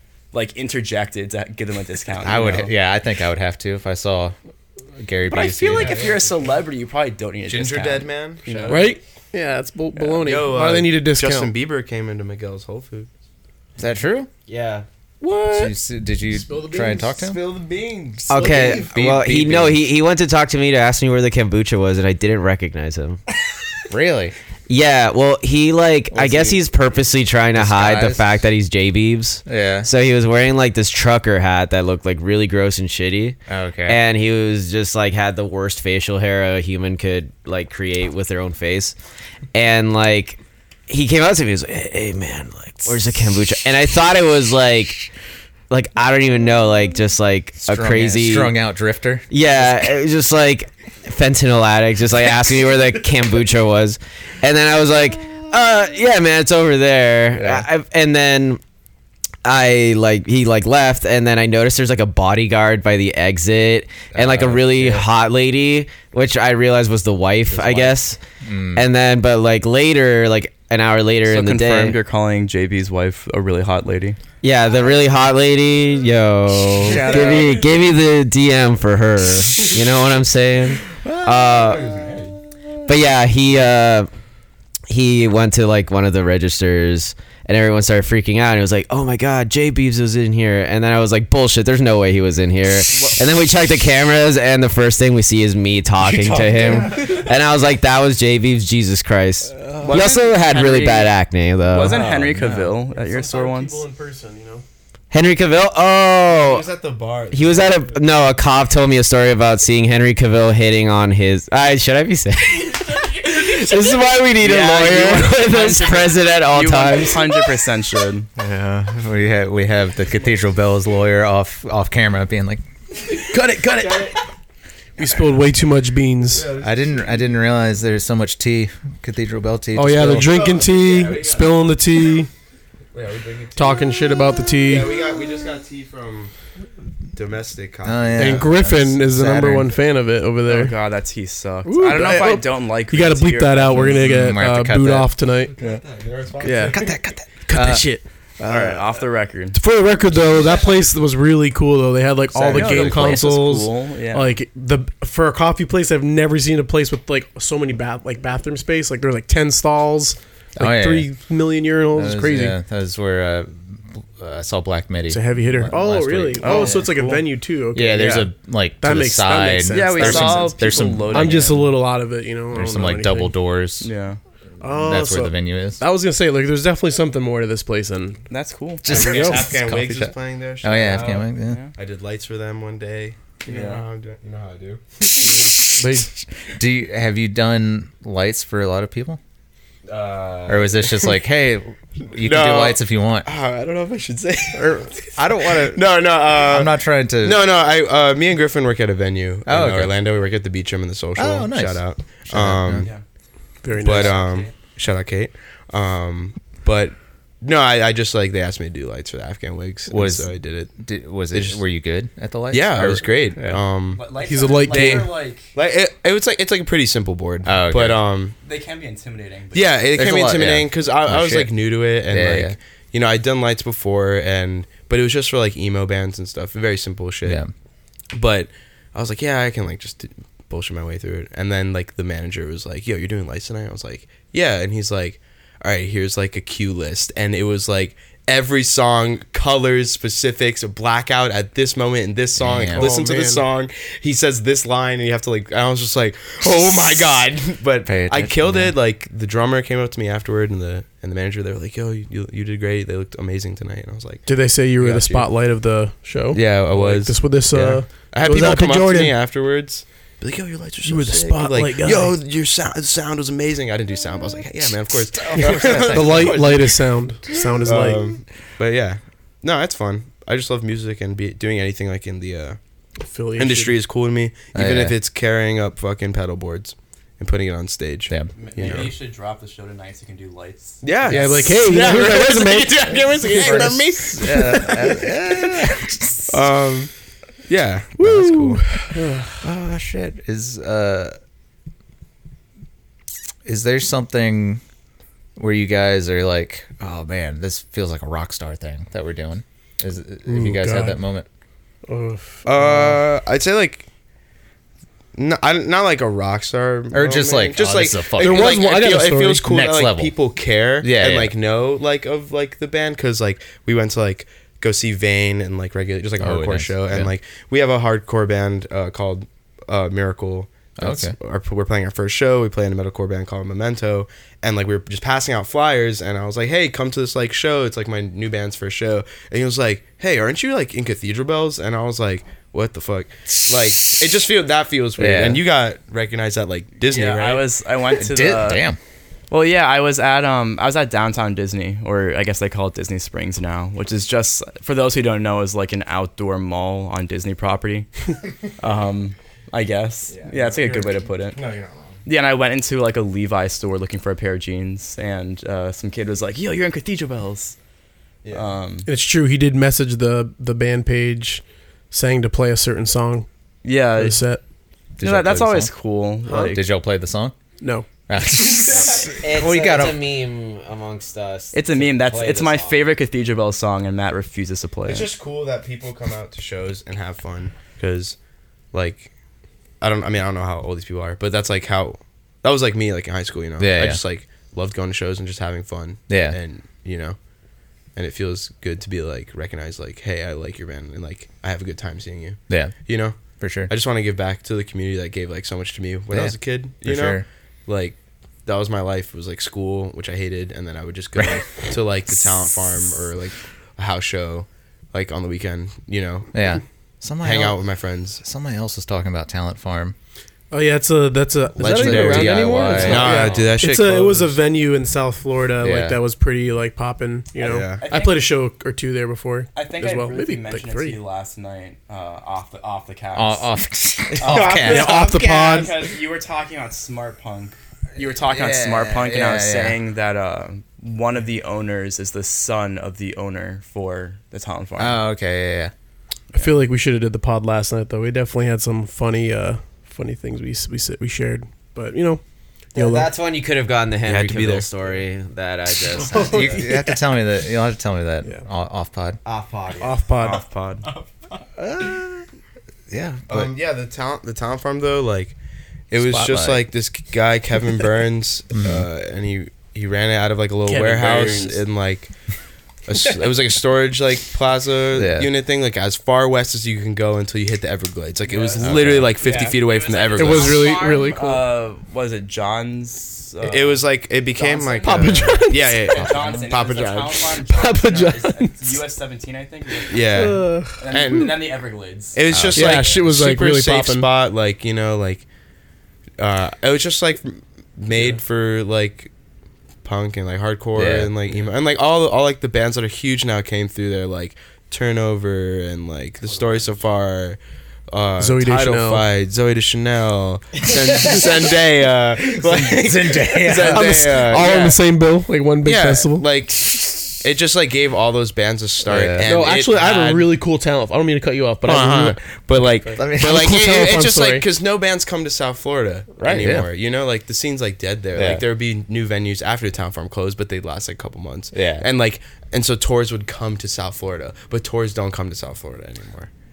like interjected to give them a discount. I you would. know? Yeah, I think I would have to if I saw Gary. But I feel like if yeah. you're a celebrity, you probably don't need a Ginger discount. Dead Man. You know? right? Yeah, it's bull- baloney. Why do they need a discount? uh, Justin Bieber came into Miguel's Whole Food. is that true? Yeah. Did what? you, see- did you the try and talk to him? Spill the beans. Okay, Beep, well, he beep, no, beep. he, he went to talk to me to ask me where the kombucha was, and I didn't recognize him. Really? Yeah, well, he like I Was guess he he's purposely trying to hide the disguised? fact that he's J Beebs. Yeah. So he was wearing like this trucker hat that looked like really gross and shitty. Okay. And he was just like had the worst facial hair a human could like create with their own face. And like he came out to me, he was like, Hey, hey, man, like where's the kombucha? And I thought it was like like I don't even know, like just like a Strung- crazy strung out drifter. yeah, it was just like fentanyl addict, just like asking me where the kombucha was, and then I was like, "Uh, yeah, man, it's over there." Yeah. I, and then I like he like left, and then I noticed there's like a bodyguard by the exit, and like a Oh, really hot lady, which I realized was the wife, I guess. And then, but like later, like an hour later So in the confirmed, day, you're calling JB's wife a really hot lady. yeah, the really hot lady, yo, Shout give out. me give me the DM for her. You know what I'm saying? Uh, but yeah, he uh, he went to like one of the registers, and everyone started freaking out. And it was like, oh my god, Jay Beeves was in here. And then I was like, bullshit, there's no way he was in here. And then we checked the cameras, and the first thing we see is me talking to him. And I was like, that was Jay Beeves, Jesus Christ. he also had really Henry- bad acne though. Wasn't Henry Cavill at your store once? People in person, you know. Henry Cavill? Oh, He was at the bar. He was at a no. A cop told me a story about seeing Henry Cavill hitting on his. I should I be saying? this is why we need Yeah, a you lawyer that's present at all You times. 100% should. Oh, Yeah, we have we have the Cathedral Bells lawyer off off camera being like, "Cut it, cut it." We spilled way too much beans. I didn't I didn't realize there's so much tea, Cathedral Bell tea. Oh to yeah, spill. they're drinking tea, we got- spilling the tea, Yeah, we drinking tea. talking shit about the tea. Yeah, we got. We just got tea from domestic. Coffee. Oh, yeah. and Griffin That's is the number Saturn. one fan of it over Oh there. god, that tea sucked. Ooh, I don't know if I- I don't like. you got to green tea bleep or- that out. We're gonna get Might Mm, have to uh, cut boot that. off tonight. They're responsible. Yeah, Cut that, cut that. cut Uh, that shit. All right, off the record. For the record, though, that place was really cool. Though they had like all the No, game place is consoles. cool, Yeah. Like the for a coffee place, I've never seen a place with like so many bath like bathroom space. Like there's like ten stalls, Oh, yeah. like three million That urinals. It's was- crazy. Yeah, that was where uh, bl- uh, I saw Black Midi. It's a heavy hitter. la- Oh, last really? week. Oh, so it's like a venue too. Okay. Yeah, there's a like That to makes- the that side. makes sense. yeah, we there's saw some, there's people some loading I'm just it. a little out of it, you know. I there's don't some know like anything. double doors. Yeah, Oh, That's where so the venue is. I was gonna say like there's definitely something more to this place than that's cool. Just- Afghan- Yo. Afghan Coffee Wigs was shop. playing there. Oh shout yeah, out. Afghan Wing. Yeah. Yeah. I did lights for them one day. You know Yeah. how I'm doing- you know how I do. they. Do you have you done lights for a lot of people, Uh, or was this just like, hey, you can do No. Uh, lights if you want? I don't know if I should say. I don't want to. no, no. Uh, I'm not trying to. No, no. I uh, me and Griffin work at a venue Oh, in okay. Orlando. We work at the Beach Room and the Social. Oh, nice. Shout out. out, um, Very nice. But um, shout out Kate. Um, but no, I, I just like they asked me to do lights for the Afghan wigs. and Was- so I did it. Did, was it? It's- were you good at the lights? Yeah, Or- it was great. Yeah. Um, He's a light game. Like like it, it was like it's like a pretty simple board. Oh, okay. But um, they can be intimidating. But yeah, it There's can a be lot, intimidating because I, Oh, I was shit. like new to it and Yeah, like yeah. you know I'd done lights before and but it was just for like emo bands and stuff. Very simple shit. Yeah. But I was like, yeah, I can like just do- bullshit my way through it. And then like the manager was like, yo, you're doing lights tonight. I was like, yeah. And he's like, all right, here's like a cue list, and it was like. Every song, colors, specifics, a blackout at this moment in this song. Damn. Listen Oh, to the man. song. He says this line, and you have to like. I was just like, "Oh my god!" But Pay I attention, killed man. it. Like the drummer came up to me afterward, and the and the manager, they were like, "Yo, you, you did great. They looked amazing tonight." And I was like, Did they say you were Got the you. spotlight of the show? "Yeah, I Like, was." this with this. Yeah. Uh, I had goes people out to come up to Jordan. me afterwards. Be like, yo, your lights are so You were the sick." Like, spotlight guy. Yo, your sound, the sound was amazing. I didn't do sound, but I was like, yeah, man, of course. the light, light is sound. Sound is light. Um, but yeah, no, it's fun. I just love music and be, doing anything like in the uh, Affiliation. industry is cool to me, Oh, even yeah. if it's carrying up fucking pedal boards and putting it on stage. Yeah. You know. should drop the show tonight so you can do lights. Yeah. Yeah, like hey, Yeah, here's my right. resume. Yeah, right. Hey, Artist. let me um, yeah, no, that's cool. Oh shit! Is uh, is there something where you guys are like, oh man, this feels like a rock star thing that we're doing? Is if you Ooh, guys had God. that moment? Oof. Uh, I'd say like, no, I, not like a rock star, Or just moment. like, "Oh, this is a fucking- it, There was like, one- I I got a feel, it story. feels cool Next that like level. people care, Yeah, and yeah. like know like of like the band because like we went to like go see Vane and like regular just like a Oh, hardcore nice. show, and Yeah. like we have a hardcore band uh, called uh, Miracle. Oh, That's Okay. our, we're playing our first show. We play in a metalcore band called Memento, and like we were just passing out flyers, and I was like, "Hey, come to this like show. It's like my new band's first show." And he was like, "Hey, aren't you like in Cathedral Bells?" And I was like, "What the fuck?" Like it just feel that feels weird. Yeah. And you got recognized at like Disney, Yeah, right? I was. I went to Did, the. damn. Well, yeah, I was at um, I was at Downtown Disney, or I guess they call it Disney Springs now, which is just for those who don't know, is like an outdoor mall on Disney property. um, I guess. Yeah, it's like a good way to put it. no, you're not wrong. Yeah, and I went into like a Levi's store looking for a pair of jeans, and uh, some kid was like, "Yo, you're in Cathedral Bells." Yeah. Um, It's true. He did message the the band page, saying to play a certain song yeah, for the set. Did you know, y'all that, that's play the always song? cool. Like, Did y'all play the song? No, It's, We a, got it's a meme amongst us. it's a meme. That's play it's the my song. favorite Cathedral Bells song, and Matt refuses to play It's it. just cool that people come out to shows and have fun because, like, I don't. I mean, I don't know how old these people are, but that's like how that was like me, like in high school. You know, Yeah, I yeah. just like loved going to shows and just having fun. Yeah. and you know, and it feels good to be like recognized. Like, hey, I like your band, and like I have a good time seeing you. Yeah, You know, for sure. I just want to give back to the community that gave like so much to me when Yeah, I was a kid. for You know, sure. like that was my life was like school, which I hated, and then I would just go to like the talent farm or like a house show, like on the weekend. You know, Yeah. Somebody hang el- out with my friends. Somebody else was talking about Talent Farm. oh yeah, it's a that's a is that even Legendary around DIY. anymore? It's No, not- yeah. dude, that shit It's a, it was a closed. venue in South Florida Yeah. like that was pretty like popping. You know, Oh, Yeah. I, played a show or two there before. I think as I well. briefly Maybe like mentioned it three. to you last night uh, off the off the couch. Uh, off, off, Yeah, cast. off the pod. Because you were talking on Smart Punk. You were talking on Yeah, Smart Punk, and I was yeah, yeah. saying that uh, one of the owners is the son of the owner for the Talon Farm. Uh, Oh, okay. Yeah, yeah. I feel like we should have did the pod last night though. We definitely had some funny uh funny things we s- we s- we shared. But you know, Well, that's one you could have gotten the Henry had to be there. Cavill story that I just had You, you have to tell me that. You'll have to tell me that Oh, Yeah. o- off pod. off pod. Off pod. off pod. Yeah, but Um, yeah, the talent, the talent farm though, like it was just Spotlight. like this guy Kevin Burns, uh, and he he ran it out of like a little Kevin warehouse Burns. in like. A, s- it was like a storage like plaza Yeah. unit thing, like as far west as you can go until you hit the Everglades. Like it was literally like fifty Yeah. feet away from the It Everglades. was really really cool. Uh, was it John's? Uh, It was like it became Johnson? like Papa a- John's. Yeah, yeah, yeah. Johnson. Papa It was the town John's. farm, Papa Johnson, uh, it's- John's. US 17, I think. Yeah. Uh, And, And- then, and then the Everglades. It was just Yeah, like shit was, like, super really safe poppin'. spot, like you know, like uh, it was just like made for like punk and like hardcore Yeah. and like emo and like all all like the bands that are huge now came through there, like Turnover and like the story so far. Uh, Zoe Tidal Deschanel. Fight, Zoe Deschanel, Zend- Zendaya, like, Zendaya. on the s- all Zendaya, on yeah. the same bill, like one big yeah, festival. Like it just like gave all those bands a start. Yeah. And no, it actually, I have had- a really cool talent. I don't mean to cut you off, but I have a uh-huh. really- But like, but me- Have a like, cool it- telephone it's just story. like because no bands come to South Florida Right, yeah. anymore. You know, like the scene's like dead there. Yeah. Like there would be new venues after the Town Farm closed, but they'd last like a couple months. Yeah. and like, and so tours would come to South Florida, but tours don't come to South Florida anymore.